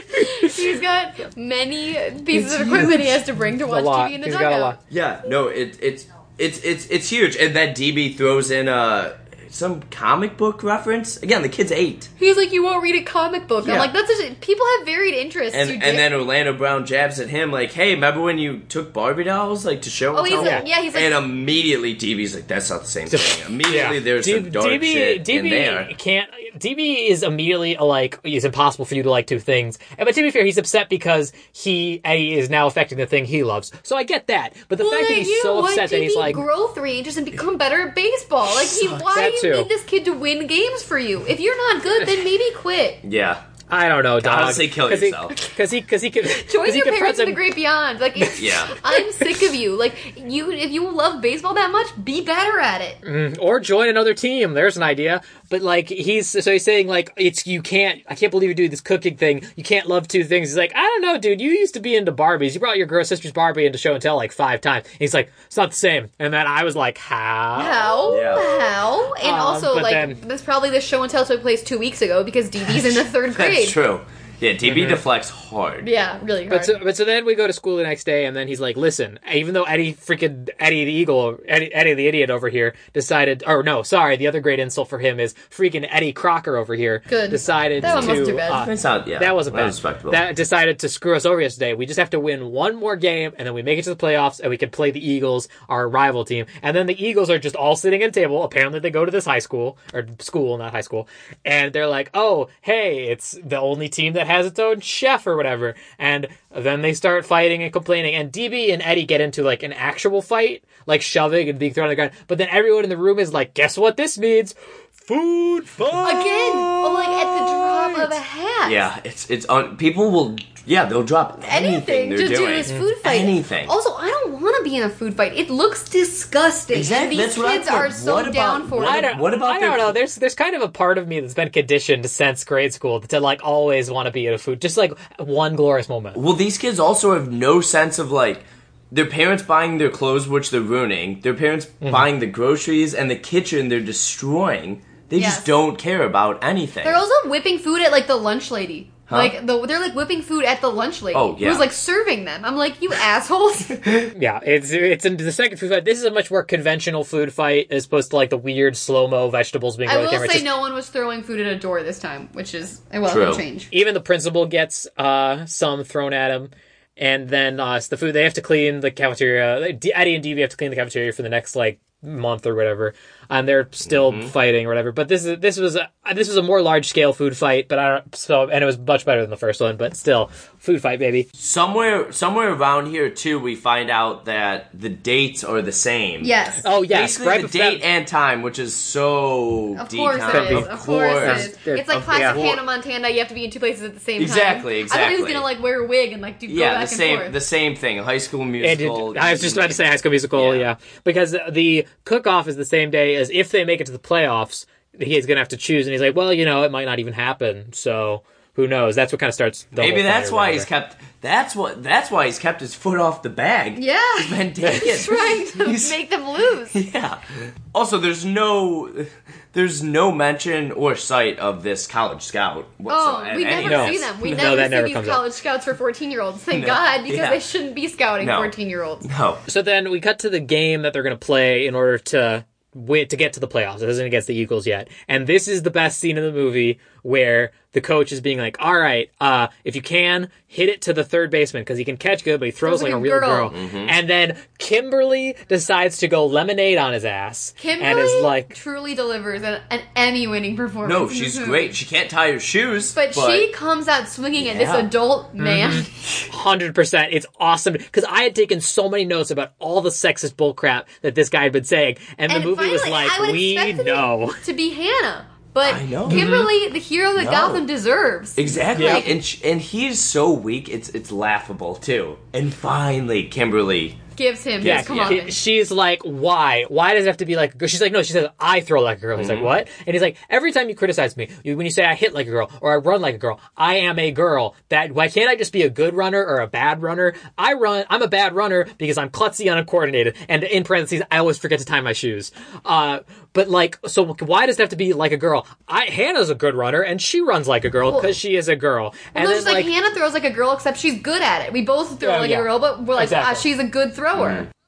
He's got many pieces It's of equipment he huge. has to bring to watch lot. TV in the He's got a dugout. lot. Yeah. No. It, it's it's it's it's huge. And that DB throws in a some comic book reference. Again, the kid's eight, He's like, you won't read a comic book. I'm Yeah. like, that's a, people have varied interests. and you and dick. then Orlando Brown jabs at him like, "Hey, remember when you took Barbie dolls like to show?" Oh, us he's how-" like- yeah, he's like- and immediately DB's like, "That's not the same thing." Immediately, there's D- some dark shit DB in there. can't. DB is immediately uh, like it's impossible for you to like two things. And but to be fair, he's upset because he A, is now affecting the thing he loves. So I get that. But the Well, fact that then you, he's so why upset that did he's he like, grow three inches and become better at baseball? Like, he, why That do you too. need this kid to win games for you? If you're not good, then maybe quit. Yeah, I don't know, dog. Honestly, kill yourself. Because he because he could Join 'cause he your confronts parents in him- the great beyond. Like, it's, Yeah. I'm sick of you. Like, you if you love baseball that much, be better at it. or join another team. There's an idea. But like he's so he's saying like it's you can't I can't believe you do this cooking thing. You can't love two things. He's like, I don't know, dude. You used to be into Barbies. You brought your girl sister's Barbie into show and tell like five times. And he's like, it's not the same. And then I was like, how? How? Yeah. How? And Um, also, but like, then- this probably the show and tell took place two weeks ago because DB's in the third grade. that's true. Yeah, DB Mm-hmm. deflects hard. Yeah, really hard. But so, but so then we go to school the next day, and then he's like, "Listen, even though Eddie freaking Eddie the Eagle, Eddie, Eddie the idiot over here decided, or no, sorry, the other great insult for him is freaking Eddie Crocker over here Good. decided That one to wasn't too bad. uh, That's not. Yeah, that wasn't bad. respectable. That decided to screw us over yesterday. We just have to win one more game, and then we make it to the playoffs, and we can play the Eagles, our rival team. And then the Eagles are just all sitting at a table. Apparently, they go to this high school or school, not high school, and they're like, "Oh, hey, it's the only team that has its own chef or whatever." And then they start fighting and complaining. And DB and Eddie get into like an actual fight, like shoving and being thrown on the ground. But then everyone in the room is like, "Guess what this means." Food fight Again, like at the drop of a hat. yeah, it's it's on. People will. Yeah, they'll drop anything, Anything they're to doing. do this food fight. Anything. Also, I don't want to be in a food fight. It looks disgusting. Exactly, These that's what I kids thought. are so What about- down for what I it. don't, What about I don't their- know. There's there's kind of a part of me that's been conditioned since grade school to like always want to be at a food, just like one glorious moment. Well, these kids also have no sense of like their parents buying their clothes, which they're ruining. Their parents Mm-hmm. buying the groceries and the kitchen, they're destroying. They Yes. just don't care about anything. They're also whipping food at like the lunch lady. Like the, they're like whipping food at the lunch lady Oh, yeah. who's like serving them. I'm like, you assholes. Yeah, it's it's in the second food fight. This is a much more conventional food fight as opposed to like the weird slow mo vegetables being I thrown will at the camera. say It's just- no one was throwing food at a door this time, which is a welcome True. change. Even the principal gets uh, some thrown at him, and then uh, it's the food they have to clean the cafeteria. D- Eddie and DB have to clean the cafeteria for the next like month or whatever, and they're still Mm-hmm. fighting or whatever. But this is this was a this was a more large scale food fight, but I don't, so and it was much better than the first one, but still food fight, baby. somewhere, somewhere around here too, we find out that the dates are the same. Yes. Oh yes, Basically, right the before date and time, which is so Of course decon- it is. Of, course, course. it is. It's like Of- classic yeah. Hannah Montana. You have to be in two places at the same time. Exactly, I thought he was exactly. gonna like wear a wig and like do go back Yeah, the and same, forth. the same thing. High School And it- Musical. I was just about to say High School Musical, yeah, Yeah. because the cook-off is the same day as if they make it to the playoffs, he's gonna have to choose, and he's like, well, you know, it might not even happen, so who knows? That's what kind of starts. The Maybe whole that's Oh, fire why or he's whatever. kept. That's what. That's why he's kept his foot off the bag. yeah, He's been taken. trying to He's- make them lose. Yeah. Also, there's no there's no mention or sight of this college scout Oh, whatsoever. we never No. see them. We No, never that see never these comes up. college scouts for fourteen-year-olds. Thank No. God, because Yeah. they shouldn't be scouting No. fourteen-year-olds. No. So then we cut to the game that they're gonna play in order to win to get to the playoffs. It isn't against the Eagles yet, and this is the best scene in the movie where the coach is being like, "All right, uh, if you can hit it to the third baseman because he can catch good, but he throws like a real girl." girl. And then Kimberly decides to go lemonade on his ass and Kimberly is like, truly delivers an, an Emmy-winning performance. No, in this she's movie. great. She can't tie her shoes. Mm-hmm. But, she comes out swinging at this Yeah. Mm-hmm. adult man. hundred percent. It's awesome because I had taken so many notes about all the sexist bullcrap that this guy had been saying, and, And the movie was finally, I like, would "We expect it know." to be Hannah, but I know. Kimberly, the hero that No. Gotham deserves. Exactly. Yeah. And sh and he's so weak. It's it's laughable too. And finally, Kimberly. gives him Yeah, his come yeah. on. she's like, why? Why does it have to be like a girl? She's like, no, she says, I throw like a girl. He's like, what? And he's like, every time you criticize me, you, when you say I hit like a girl or I run like a girl, I am a girl. That why can't I just be a good runner or a bad runner? I run. I'm a bad runner because I'm klutzy, uncoordinated, and in parentheses, I always forget to tie my shoes. Uh, but like, so why does it have to be like a girl? I Hannah's a good runner and she runs like a girl because she is a girl. and no, then, she's like, Hannah throws like a girl, except she's good at it. We both throw Yeah, like yeah. a girl, but we're like, ah, Exactly. Mm-hmm. she's a good thrower.